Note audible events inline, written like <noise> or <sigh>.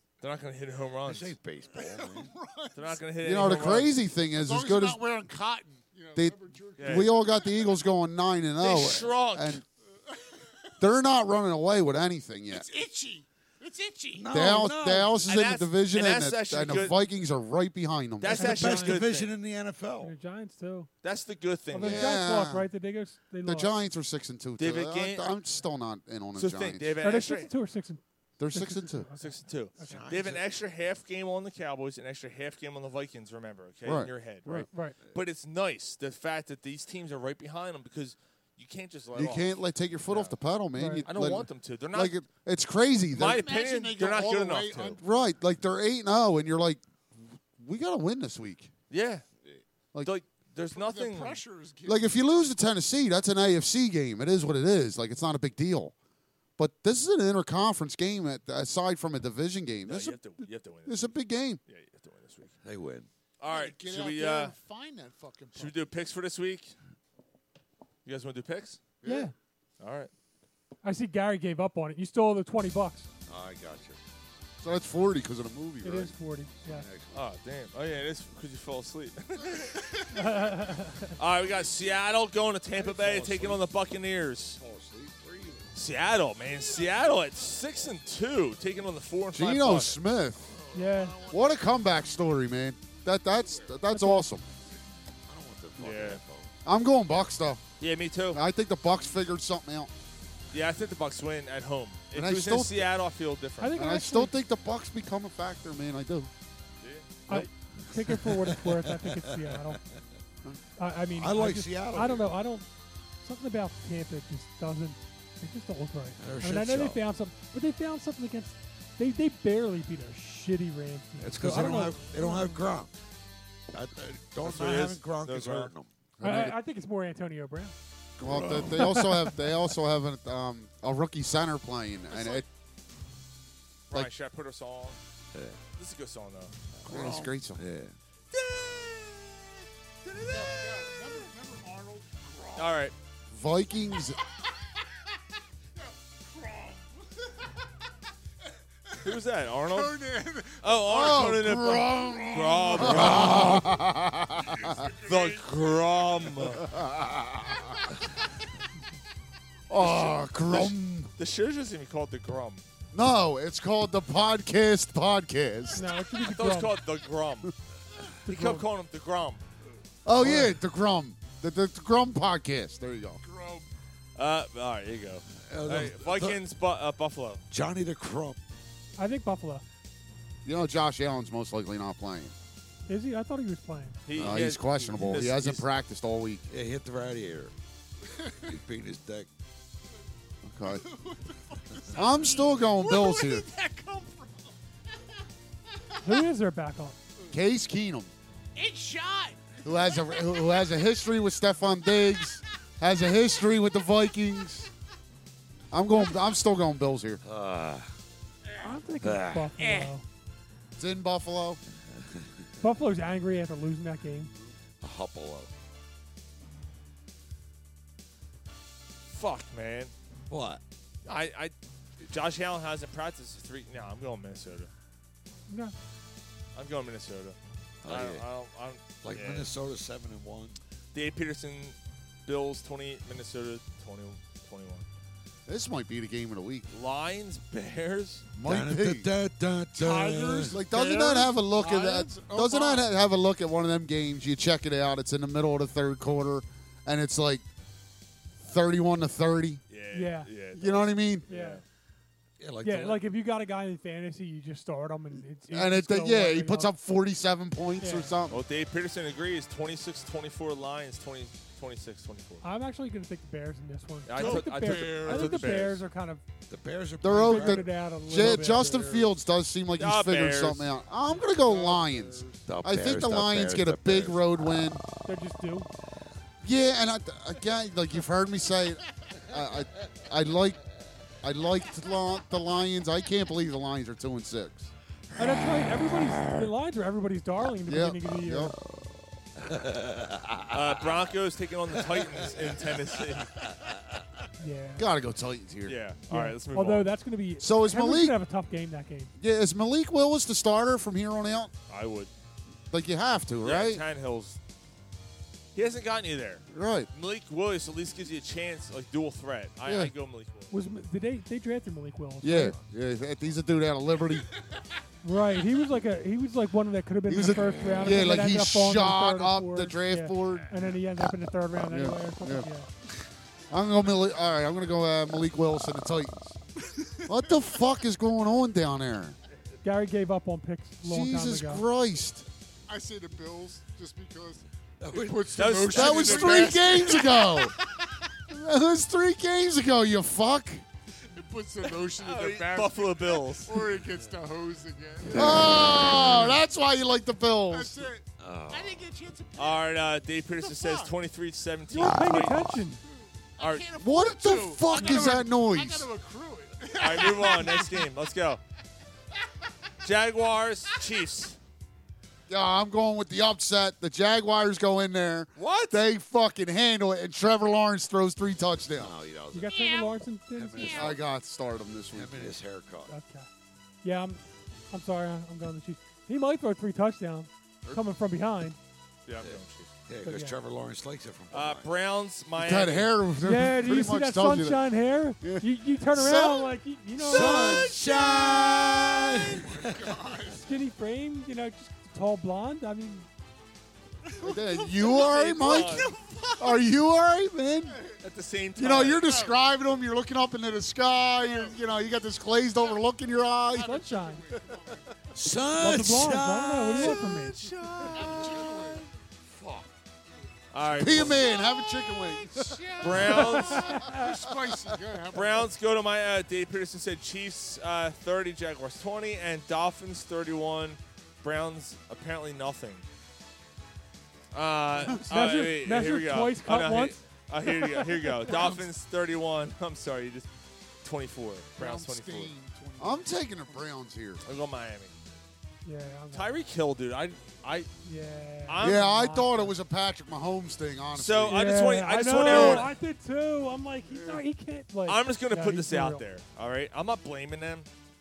They're not going to hit home runs. this ain't <laughs> baseball. Man. They're not going to hit any You know the home runs. crazy thing is As long as as good you're as not wearing cotton. You know, they, rubber jerky. Yeah. we all got the Eagles going nine and They zero, shrunk. and they're not running away with anything yet. It's itchy. It's itchy. No, Dallas, no. Dallas is Oh, And in the that's- division, and and, that's the, actually and the good. Vikings are right behind them. That's the actually best a good division thing. in the And the NFL. Giants too. That's the good thing. Although though. the Giants lost, Yeah. right? The Diggers. They the lost. Giants are six and two. Too. David I, Gain- I'm still not in on the So Giants. think they have an Are they extra six and two or six and? they're six and two. six and two. They have an extra half game on the Cowboys, an extra half game on the Vikings. Remember, okay, <laughs> in Right. your head, right? Right, right. But it's nice the fact that these teams are right behind them because you can't just let You off. can't like take your foot off the pedal, man. Right. You I don't let- want them to. They're not. Like it, it's crazy. my They're- opinion, they they're go not all good the enough way to. under- right, like they're eight and zero, and you're like, we gotta win this week. yeah, Like- Like, there's The nothing. pressure is getting. Like if you lose to Tennessee, that's an AFC game. It is what it is. Like it's not a big deal. But this is an interconference game at, aside from a division game. No, This, you, is, have to, you have to win. this This. is a big game. Yeah, you have to win this week. They win. All right, Get should out we? there Uh, and find that fucking. should we Puck. do picks for this week? You guys want to do picks? Yeah. All right. I see Gary gave up on it. You stole the twenty bucks. I got you. So that's forty because of the movie, It right? is forty. Yeah. Oh damn! Oh yeah, it is because you fell asleep. <laughs> All right, we got Seattle going to Tampa Bay, taking on the Buccaneers. Seattle, man, Seattle at six and two, taking on the four and five. Geno Bucs. Smith. Yeah. What a comeback story, man. That that's that's awesome. Yeah, I'm going Bucks though. yeah, me too. I think the Bucks figured something out. Yeah, I think the Bucks win at home. If And it I was in still- Seattle, I feel different. I think And I actually- still think the Bucks become a factor, man. I do. I Uh, take it for what it's worth. I think <laughs> it's Seattle. I, I mean, I like just- Seattle, I don't know. I don't. Something about Tampa just doesn't. It just don't look right. They're a I mean, I shit know show. they found something, but they found something against. They they barely beat a shitty Rams. team. It's So because I they don't know. have they don't have Gronk. That, that, don't That's not what it having is. Gronk That's is what it- hurting them. I, I- I think it's more Antonio Brown. Well, they, they also have they also have an, um, a rookie center playing, and it, Ryan, like- should I put us all? This is a good song though. man, it's a great. song. Yeah. Remember, remember Arnold? All right, Vikings who's that? Arnold. Oh, Arnold. Conan and- Grom. the Grom. Oh, Grum. The show doesn't even called the Grom. No, it's called the podcast podcast. No, it should be I the thought it was Grom. called the <laughs> Grom. He kept calling him the Grom. Oh yeah, the Grum. The, the, the Grum podcast. There you go. Uh, all right, there you go. Uh, All the- right, Vikings, bu- uh, Buffalo. Johnny the Crump. I think Buffalo. You know, Josh Allen's most likely not playing. Is he? I thought he was playing. He, Oh, Uh, he's questionable. He, hasn't practiced all week. Yeah, he hit the <laughs> radiator. he beat his deck. <laughs> Okay. I'm still going Bills here. Who is their backup? Case Keenum, It's shot. who has a who who has a history with Stefan Diggs, has a history with the Vikings. I'm going. I'm still going Bills here. I'm thinking Ah. Buffalo. Eh. It's in Buffalo. Buffalo's angry after losing that game. Huppalo. Fuck, man. What? I, I, Josh Allen hasn't practiced three. No, I'm going Minnesota. No. I'm going Minnesota. I, Oh, yeah. I, don't- I, don't- Like yeah. Minnesota seven and one. Dave Peterson, Bills 28, Minnesota 20, 21. This might be the game of the week. Lions, Bears. Might be. Tigers, Uh, Like, doesn't that have a look at that? Lions? Oh, Doesn't that my. have a look at one of them games? You check it out. It's in the middle of the third quarter, and it's like thirty-one to thirty. Yeah. You know what I mean? Yeah. Yeah, like yeah, the- like if you got a guy in fantasy, you just start him and it's And it, it's gonna yeah, work he out. puts up forty-seven points or Yeah. Oh, something. Well, Dave Peterson agrees 26 24 Lions, 20, 26 24. I'm actually going to take the Bears in this one. I think took- the I took- Bears, I think took the the Bears. Bears are kind of The Bears are. They're over. Figured it out a little bit. Justin Fields does seem like he's Ah, figured Bears. something out. I'm gonna go Lions. The I think Bears, the the Lions Bears, get a the big Bears. road win. They just do. Yeah, and I, again, like you've heard me say, it, I, I, I like, I liked Li- the Lions. I can't believe the Lions are two and six. And that's right. Everybody's the Lions are everybody's darling in the Yep, beginning of the year. yep. Uh, Broncos taking on the Titans <laughs> in Tennessee. Yeah. Gotta go Titans here. Yeah. All right, let's move Although on. that's going to be So is Henry's Malik- gonna have a tough game that game. Yeah, is Malik Willis the starter from here on out? I would. Like you have to, right? Yeah, Tannehill's. He hasn't gotten you there. Right. Malik Willis at least gives you a chance, like dual threat. I, Yeah. I go Malik Willis. Was did they they drafted Malik Willis? Yeah, right? yeah. if- He's a dude out of Liberty. Right. He was like a he was like one that could have been He in the was a- first round. yeah, and like ended he up falling to shot third or up the fourth. draft Yeah. board. and then he ended up in the third round Yeah, anyway or something. yeah. Yeah. I'm gonna go Malik, all right. I'm gonna go uh, Malik Willis and the Titans. what the fuck is going on down there? Gary gave up on picks a long Jesus time ago. Christ! I say the Bills just because Oh, was- it puts that the was- motion That in was their three basket. games ago. <laughs> that was three games ago. You fuck. It puts the motion in Oh, their basket. Buffalo <laughs> Bills. Or it gets the <laughs> hose again. Oh, that's why you like the That's Bills. it. I didn't get a chance to pick. All right, uh, Dave Peterson says 23 17. You weren't paying attention. All I right, can't afford What the to. fuck is that I noise? gotta <laughs> accrue it. all right, move on. Next game. Let's go. Jaguars, Chiefs. Yeah, I'm going with the upset. The Jaguars go in there. What? They fucking handle it, and Trevor Lawrence throws three touchdowns. Oh, No, he doesn't. You got Trevor Lawrence in Tennessee? I got to start him this week. Him and his haircut. Okay. Yeah, I'm. I'm sorry. I'm going to the Chiefs. He might throw three touchdowns coming from behind. Yeah, I'm going Chiefs. Yeah, because yeah. Trevor Lawrence likes it from Uh, behind. Browns, Miami. That hair Yeah, do <laughs> pretty you see much that tells you that. sunshine hair? You, you turn around Sun- like you, you know Sunshine. uh, skinny frame. You know, just tall blonde. I mean, you all right, Mike? Are you all right, man? At the same time. You know, you're describing them. You're looking up into the sky. You're, you know, you got this glazed over look in your eye. sunshine. Love the blondes. I don't know. What do you Sunshine. want from me? All right. Be a man. Have a chicken wing. Browns. They're spicy. Go ahead. Browns go to my. Uh, Dave Peterson said Chiefs uh, 30, Jaguars 20, and Dolphins 31. Browns apparently nothing. <laughs> Uh, uh, Measure- wait, measure here we go. twice, Oh, cut no, once. Here, uh, here you go. Here you <laughs> go. Dolphins 31. I'm sorry, you just 24. Browns 24. Brownstein, 20. I'm taking the Browns here. I'm going Miami. Yeah, I'm not- Tyreek Hill, dude. I, I. yeah. I'm- yeah, I thought it was a Patrick Mahomes thing, honestly. So, uh, I just wanna- Yeah, I just know, wanna add- I did too. I'm like, he's not, he can't play. I'm just gonna Yeah, put he's this out real. there. All right, I'm not blaming them.